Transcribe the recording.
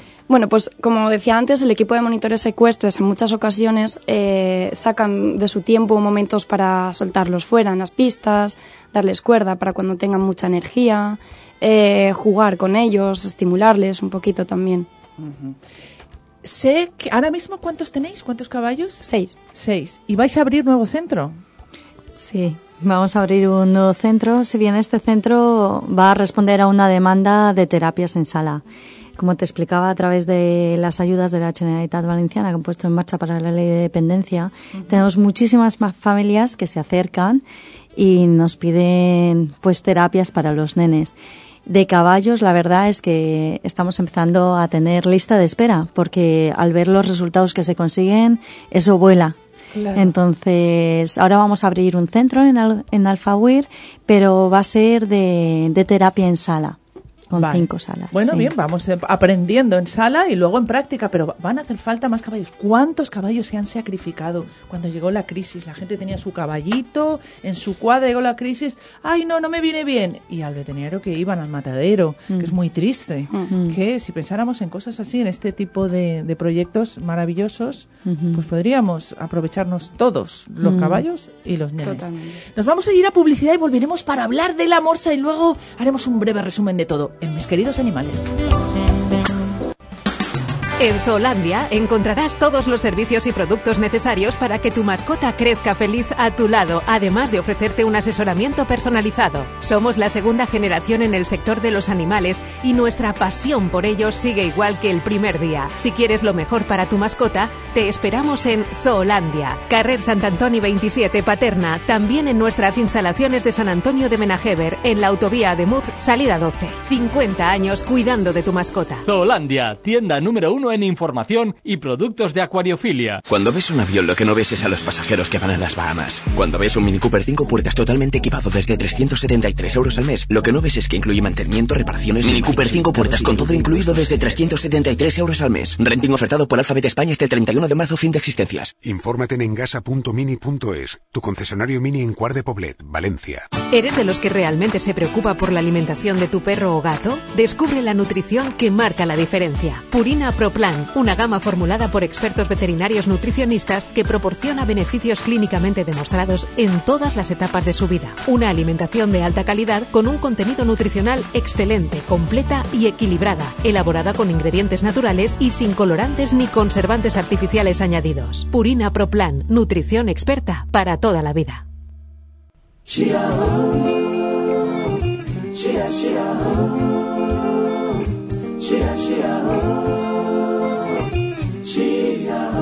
Bueno, pues como decía antes, el equipo de monitores ecuestres en muchas ocasiones eh, sacan de su tiempo momentos para soltarlos fuera en las pistas, darles cuerda para cuando tengan mucha energía, eh, jugar con ellos, estimularles un poquito también. Sé que ahora mismo cuántos tenéis, cuántos caballos? Seis. Seis. ¿Y vais a abrir nuevo centro? Sí, vamos a abrir un nuevo centro. Si bien este centro va a responder a una demanda de terapias en sala. Como te explicaba, a través de las ayudas de la Generalitat Valenciana que han puesto en marcha para la ley de dependencia, tenemos muchísimas más familias que se acercan y nos piden pues terapias para los nenes. De caballos, la verdad es que estamos empezando a tener lista de espera, porque al ver los resultados que se consiguen, eso vuela. Claro. Entonces, ahora vamos a abrir un centro en, Al- en Alfawir, pero va a ser de, de terapia en sala, con Vale. cinco salas. Bueno, sí. bien, vamos eh, aprendiendo en sala y luego en práctica, pero van a hacer falta más caballos. ¿Cuántos caballos se han sacrificado cuando llegó la crisis? La gente tenía su caballito, en su cuadra llegó la crisis, ay no, no me viene bien. Y al veterinario que iban al matadero, Mm. que es muy triste. Que si pensáramos en cosas así, en este tipo de, de proyectos maravillosos, pues podríamos aprovecharnos todos, los Mm. caballos y los nenes. Totalmente. Nos vamos a ir a publicidad y volveremos para hablar de la morsa y luego haremos un breve resumen de todo en Mis queridos animales. En Zoolandia encontrarás todos los servicios y productos necesarios para que tu mascota crezca feliz a tu lado, además de ofrecerte un asesoramiento personalizado. Somos la segunda generación en el sector de los animales y nuestra pasión por ellos sigue igual que el primer día. Si quieres lo mejor para tu mascota, te esperamos en Zoolandia, Carrer Sant Antoni 27 Paterna, también en nuestras instalaciones de San Antonio de Menajever, en la autovía de Muz, salida 12. 50 años cuidando de tu mascota. Zoolandia, tienda número uno en información y productos de acuariofilia. Cuando ves un avión, lo que no ves es a los pasajeros que van a las Bahamas. Cuando ves un Mini Cooper 5 puertas totalmente equipado desde 373 euros al mes, lo que no ves es que incluye mantenimiento, reparaciones... Mini Cooper 5 puertas con todo incluido desde 373 euros al mes. Renting ofertado por Alphabet España este 31 de marzo, fin de existencias. Infórmate en engasa.mini.es, tu concesionario Mini en Cuart de Poblet, Valencia. ¿Eres de los que realmente se preocupa por la alimentación de tu perro o gato? Descubre la nutrición que marca la diferencia. Purina Pro Plan, una gama formulada por expertos veterinarios nutricionistas que proporciona beneficios clínicamente demostrados en todas las etapas de su vida. Una alimentación de alta calidad con un contenido nutricional excelente, completa y equilibrada, elaborada con ingredientes naturales y sin colorantes ni conservantes artificiales añadidos. Purina Pro Plan, nutrición experta para toda la vida.